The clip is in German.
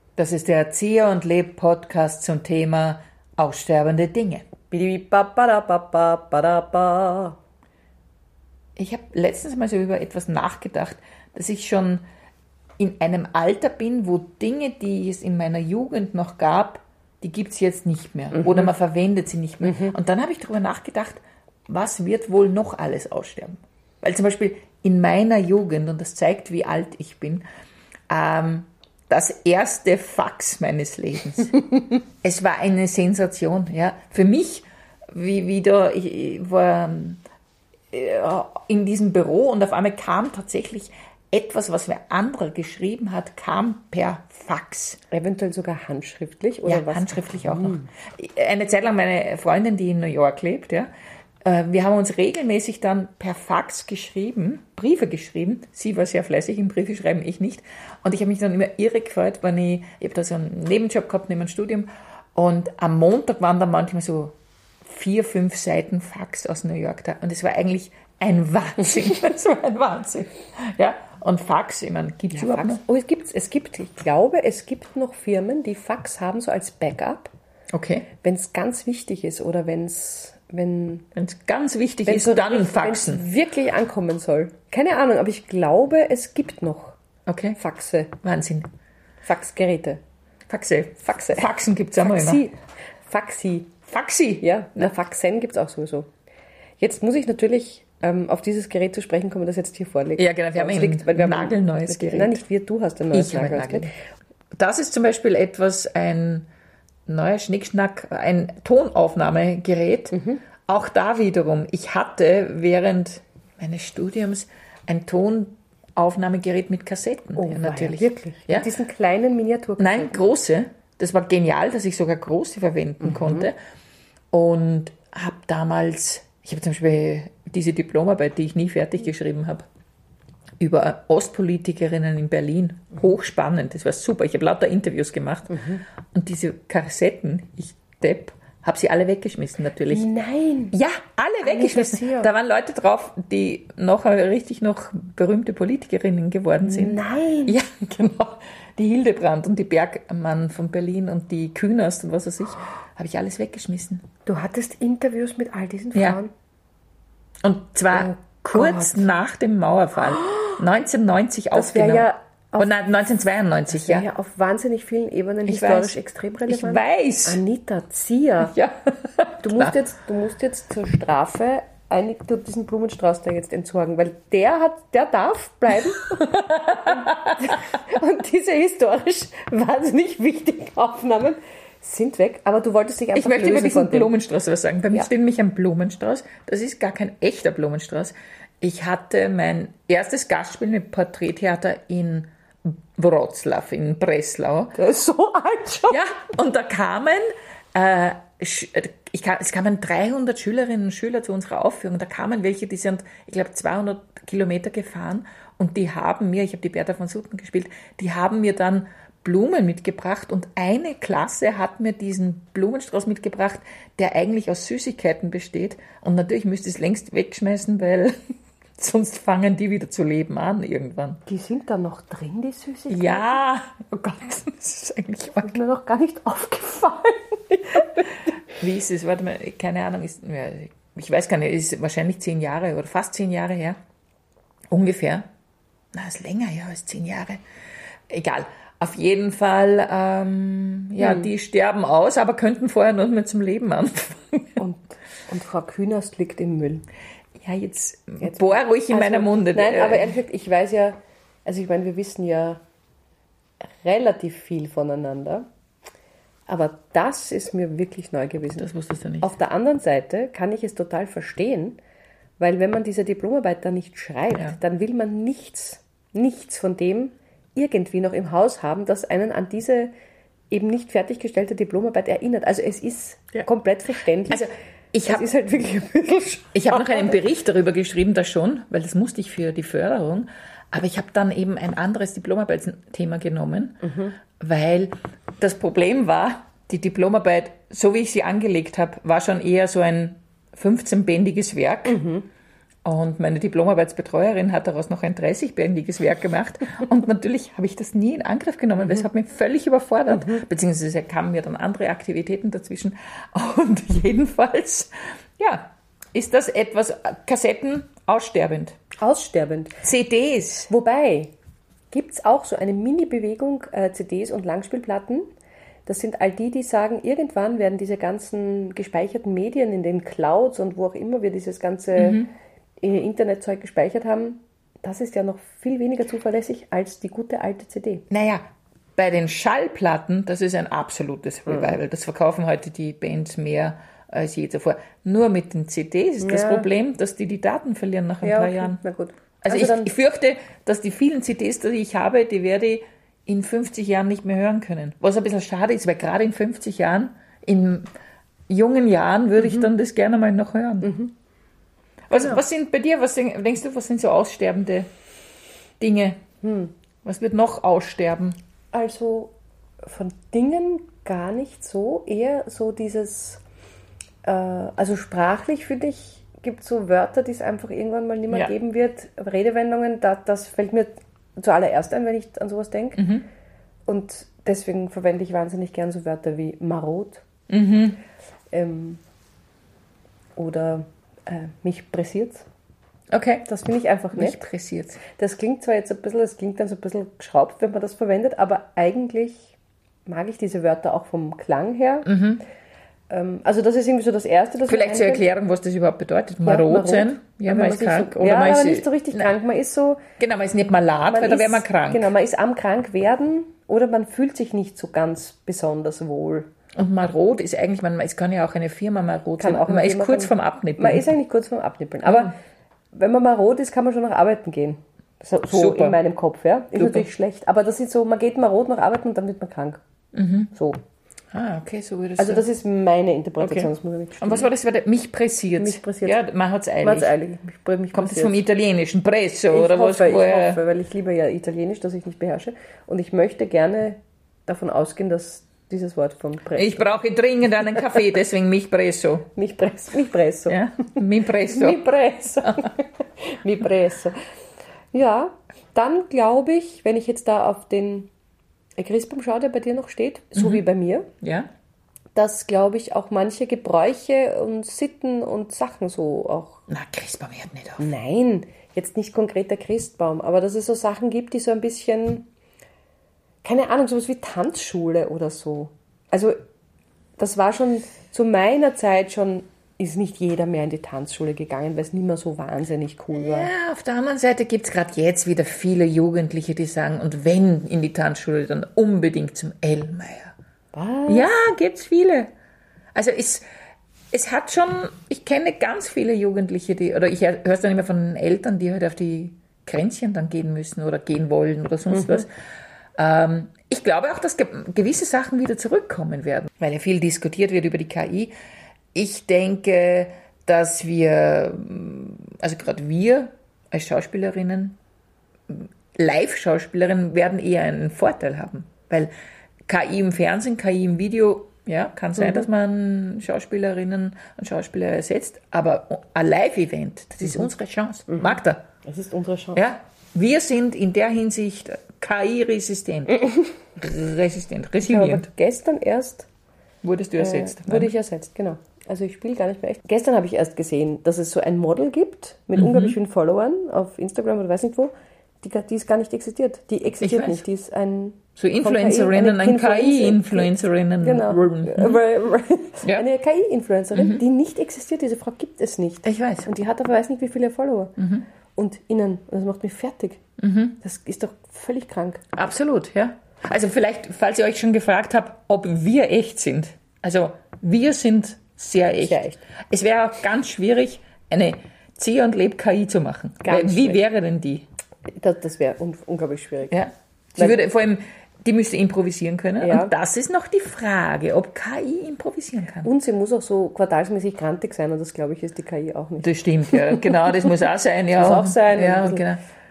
Das ist der Erzieher und Leb Podcast zum Thema aussterbende Dinge. Bidibibababababadaba. Ich habe letztens mal so über etwas nachgedacht, dass ich schon in einem Alter bin, wo Dinge, die es in meiner Jugend noch gab, die gibt es jetzt nicht mehr. Oder man verwendet sie nicht mehr. Und dann habe ich darüber nachgedacht, was wird wohl noch alles aussterben? Weil zum Beispiel in meiner Jugend, und das zeigt, wie alt ich bin, ähm, das erste Fax meines Lebens. es war eine Sensation. Ja. Für mich, wie, wie da, ich, ich war ähm, in diesem Büro und auf einmal kam tatsächlich etwas, was wer andere geschrieben hat, kam per Fax. Eventuell sogar handschriftlich oder ja, was? Hm. handschriftlich auch noch. Eine Zeit lang meine Freundin, die in New York lebt, ja, äh, wir haben uns regelmäßig dann per Fax geschrieben, Briefe geschrieben. Sie war sehr fleißig im Briefe schreiben, ich nicht. Und ich habe mich dann immer irre gefreut, wenn ich, ich habe da so einen Nebenjob gehabt neben dem Studium. Und am Montag waren dann manchmal so vier, fünf Seiten Fax aus New York da. Und es war eigentlich ein Wahnsinn. Es war ein Wahnsinn. Ja, und Fax, ich meine, gibt es überhaupt Fax. noch? Oh, es gibt, es gibt, ich glaube, es gibt noch Firmen, die Fax haben, so als Backup, Okay. wenn es ganz wichtig ist oder wenn's, wenn Wenn es ganz wichtig wenn ist, dann faxen. wenn's wirklich ankommen soll. Keine Ahnung, aber ich glaube, es gibt noch Okay. Faxe, Wahnsinn. Faxgeräte. Faxe. Faxe. Faxen gibt's auch immer. Faxi. Faxi. Faxi. Ja, na, Faxen gibt es auch sowieso. Jetzt muss ich natürlich ähm, auf dieses Gerät zu sprechen kommen, das jetzt hier vorliegt. Ja, genau, wir haben Es ein liegt, weil wir haben- nagelneues Gerät. Nein, nicht wir, du hast ein neues Ich habe ein nagelneues Gerät. Das ist zum Beispiel etwas, ein neuer Schnickschnack, ein Tonaufnahmegerät. Auch da wiederum, ich hatte während meines Studiums ein Tonaufnahmegerät mit Kassetten. Oh, Ja, natürlich. natürlich. Wirklich. Ja. Mit diesen kleinen Miniaturen. Nein, große. Das war genial, dass ich sogar große verwenden konnte. Und habe damals, ich habe zum Beispiel diese Diplomarbeit, die ich nie fertig geschrieben habe, über Ostpolitikerinnen in Berlin. Hochspannend, das war super. Ich habe lauter Interviews gemacht. Und diese Kassetten, ich depp, habe sie alle weggeschmissen natürlich. Nein. Ja, alle weggeschmissen. passiert. Da waren Leute drauf, die noch äh, richtig noch berühmte Politikerinnen geworden sind. Nein. Ja, genau. Die Hildebrand und die Bergmann von Berlin und die Kühnerst und was weiß ich, habe ich alles weggeschmissen. Du hattest Interviews mit all diesen Ja. Frauen. Und zwar Oh kurz Gott. nach dem Mauerfall. 1990 Das wär aufgenommen. ja auf- oh nein, 1992, ja. Ja. ja, auf wahnsinnig vielen Ebenen Ich historisch weiß. extrem Ich relevant. weiß. Anita Zier. Ja. Du Klar. musst, jetzt, du musst jetzt zur Strafe einig, du diesen Blumenstrauß da jetzt entsorgen, weil der hat, der darf bleiben. und, und diese historisch wahnsinnig wichtigen Aufnahmen sind weg. Aber du wolltest dich einfach Ich möchte über lösen diesen von dem. Blumenstrauß was sagen. Bei mir Ja. steht nämlich ein Blumenstrauß. Das ist gar kein echter Blumenstrauß. Ich hatte mein erstes Gastspiel mit Porträttheater in Wroclaw, in Breslau. Der ist so alt schon. Ja, und da kamen, äh, Sch- äh, ich kam, es kamen 300 Schülerinnen und Schüler zu unserer Aufführung. Da kamen welche, die sind, ich glaube, 200 Kilometer gefahren und die haben mir, ich habe die Bertha von Sutten gespielt, die haben mir dann Blumen mitgebracht und eine Klasse hat mir diesen Blumenstrauß mitgebracht, der eigentlich aus Süßigkeiten besteht. Und natürlich müsste ich es längst wegschmeißen, weil sonst fangen die wieder zu leben an irgendwann. Die sind da noch drin, die Süßigkeiten. Ja, oh Gott, das ist eigentlich Ist mir noch gar nicht aufgefallen. Wie ist es? Warte mal, keine Ahnung. Ist, ja, ich weiß gar nicht, ist wahrscheinlich zehn Jahre oder fast zehn Jahre her. Ungefähr. Na, ist länger her als zehn Jahre. Egal. Auf jeden Fall, ähm, ja, die sterben aus, aber könnten vorher noch mal zum Leben anfangen. Und, und Frau Kühnerst liegt im Müll. Ja, jetzt, bohr ruhig in meiner Munde. also, Nein, Äh, aber ehrlich gesagt, ich weiß ja, also ich meine, wir wissen ja relativ viel voneinander, aber das ist mir wirklich neu gewesen. das wusstest du nicht. Auf der anderen Seite kann ich es total verstehen, weil wenn man diese Diplomarbeit dann nicht schreibt, Ja. dann will man nichts, nichts von dem irgendwie noch im Haus haben, das einen an diese eben nicht fertiggestellte Diplomarbeit erinnert. Also es ist Ja. komplett verständlich. Also, ich es habe ist halt wirklich ein bisschen Ich habe noch einen Bericht darüber geschrieben, da schon, weil das musste ich für die Förderung. Aber ich habe dann eben ein anderes Diplomarbeitsthema genommen, weil das Problem war, die Diplomarbeit, so wie ich sie angelegt habe, war schon eher so ein 15-bändiges Werk. Und meine Diplomarbeitsbetreuerin hat daraus noch ein 30-bändiges Werk gemacht. Und natürlich habe ich das nie in Angriff genommen, Mhm. weil es hat mich völlig überfordert. Beziehungsweise kamen mir dann andere Aktivitäten dazwischen. Und jedenfalls, ja, ist das etwas äh, Kassetten aussterbend. Aussterbend. CDs. Wobei, gibt es auch so eine Mini-Bewegung äh, CDs und Langspielplatten? Das sind all die, die sagen, irgendwann werden diese ganzen gespeicherten Medien in den Clouds und wo auch immer wir dieses ganze Mhm. äh, Internetzeug gespeichert haben, das ist ja noch viel weniger zuverlässig als die gute alte CD. Naja, bei den Schallplatten, das ist ein absolutes Mhm. Revival. Das verkaufen heute die Bands mehr als je zuvor. Nur mit den CDs ist das Ja. Problem, dass die die Daten verlieren nach ein paar okay. Jahren. Na gut. Also, dann- ich, ich fürchte, dass die vielen CDs, die ich habe, die werde ich in 50 Jahren nicht mehr hören können. Was ein bisschen schade ist, weil gerade in 50 Jahren, in jungen Jahren, würde Mhm. ich dann das gerne mal noch hören. Was, was sind bei dir, was denk- denkst du, was sind so aussterbende Dinge? Hm. Was wird noch aussterben? Also von Dingen gar nicht so, eher so dieses, äh, also sprachlich für dich gibt es so Wörter, die es einfach irgendwann mal nicht mehr Ja. geben wird, Redewendungen, da, das fällt mir zuallererst ein, wenn ich an sowas denke. Mhm. Und deswegen verwende ich wahnsinnig gern so Wörter wie marot Mhm. ähm, oder äh, mich pressiert. Okay. Das finde ich einfach nett. Mich interessiert. Das klingt zwar jetzt ein bisschen, es klingt dann so ein bisschen geschraubt, wenn man das verwendet, aber eigentlich mag ich diese Wörter auch vom Klang her. Ähm, also das ist irgendwie so das Erste, das mir Mhm. Vielleicht zur einfällt. Erklärung, was das überhaupt bedeutet. Marot sein. Ja, Wenn man ist sich krank. So, ja, man man aber ist, nicht so richtig Nein, krank. Man ist so... Genau, man ist nicht malat, weil Man da wäre ist- man krank. Genau, man ist am krank werden oder man fühlt sich nicht so ganz besonders wohl. Und marot ist eigentlich, man, es kann ja auch eine Firma marot Kann sein. auch eine man ist Firma kurz sein. vorm Abnippen. Man ist Mhm. eigentlich kurz vorm Abnippeln. Mhm. Aber wenn man mal rot ist, kann man schon noch arbeiten gehen. So, so Super. in meinem Kopf, ja. Ist Super. natürlich schlecht. Aber das ist so, man geht mal rot noch arbeiten und dann wird man krank. Mhm. So. ah, okay, so würde es Also sein. das ist meine Interpretation. Okay. Das muss man nicht Und was war das? Wort? Mich pressiert. Mich pressiert. Ja, man hat es eilig. Ganz ehrlich, ich bring mich Kommt das passiert. vom italienischen Presso ich oder hoffe, was? Ich Woher- hoffe, weil ich liebe ja Italienisch, das ich nicht beherrsche. Und ich möchte gerne davon ausgehen, dass dieses Wort von Pre ich brauche dringend einen Kaffee, deswegen mich Presso. mich presso. Mich presso. Ja, mi Presso. Mi presso. Mi presso. Ja, dann glaube ich, wenn ich jetzt da auf den Christbaum schaue, der bei dir noch steht, so Mhm. wie bei mir, ja. dass, glaube ich, auch manche Gebräuche und Sitten und Sachen so auch. Na, Christbaum hört nicht auf. Nein, jetzt nicht konkret der Christbaum, aber dass es so Sachen gibt, die so ein bisschen, keine Ahnung, sowas wie Tanzschule oder so. Also, das war schon zu meiner Zeit schon, ist nicht jeder mehr in die Tanzschule gegangen, weil es nicht mehr so wahnsinnig cool war. Ja, auf der anderen Seite gibt es gerade jetzt wieder viele Jugendliche, die sagen, und wenn in die Tanzschule, dann unbedingt zum Ellmeier. Was? Ja, gibt's viele. Also es, es hat schon, ich kenne ganz viele Jugendliche, die, oder ich höre es dann immer von den Eltern, die halt auf die Grenzchen dann gehen müssen oder gehen wollen oder sonst was. Ähm, ich glaube auch, dass ge gewisse Sachen wieder zurückkommen werden, weil ja viel diskutiert wird über die KI. Ich denke, dass wir, also gerade wir als Schauspielerinnen, Live-Schauspielerinnen werden eher einen Vorteil haben, weil KI im Fernsehen, KI im Video, ja, kann Mhm. sein, dass man Schauspielerinnen und Schauspieler ersetzt, aber ein Live-Event, das Mhm. ist unsere Chance. Mag da. Das ist unsere Chance. Ja, wir sind in der Hinsicht KI-resistent. Resistent, aber resilient. gestern erst Wurdest du ersetzt? äh, ne? wurde ich ersetzt, genau. Also ich spiele gar nicht mehr echt. Gestern habe ich erst gesehen, dass es so ein Model gibt Mhm. mit unglaublich vielen Followern auf Instagram oder weiß nicht wo, die, gar- die ist gar nicht existiert. Die existiert weiß. nicht. Die ist ein so von Influencerinnen, eine ein KI-Influencerinnen. Genau. Mhm. Ja. Mhm. Eine KI-Influencerin, die nicht existiert. Diese Frau gibt es nicht. Ich weiß. Und die hat aber weiß nicht wie viele Follower. Mhm. Und innen. Und das macht mich fertig. Das ist doch völlig krank. Absolut, ja. Also vielleicht, falls ihr euch schon gefragt habt, ob wir echt sind. Also wir sind sehr echt. Sehr echt. Es wäre auch ganz schwierig, eine Zieh- und Leb-KI zu machen. Ganz Weil wie schwierig. wäre denn die? Das, das wäre un unglaublich schwierig. Ja. Sie Weil- würde vor allem, die müsste improvisieren können. Ja. Und das ist noch die Frage, ob KI improvisieren kann. Und sie muss auch so quartalsmäßig grantig sein und das glaube ich ist die KI auch nicht. Das stimmt, ja. Genau, das muss auch sein. Ja. muss auch sein. Ja, Ein bisschen- genau.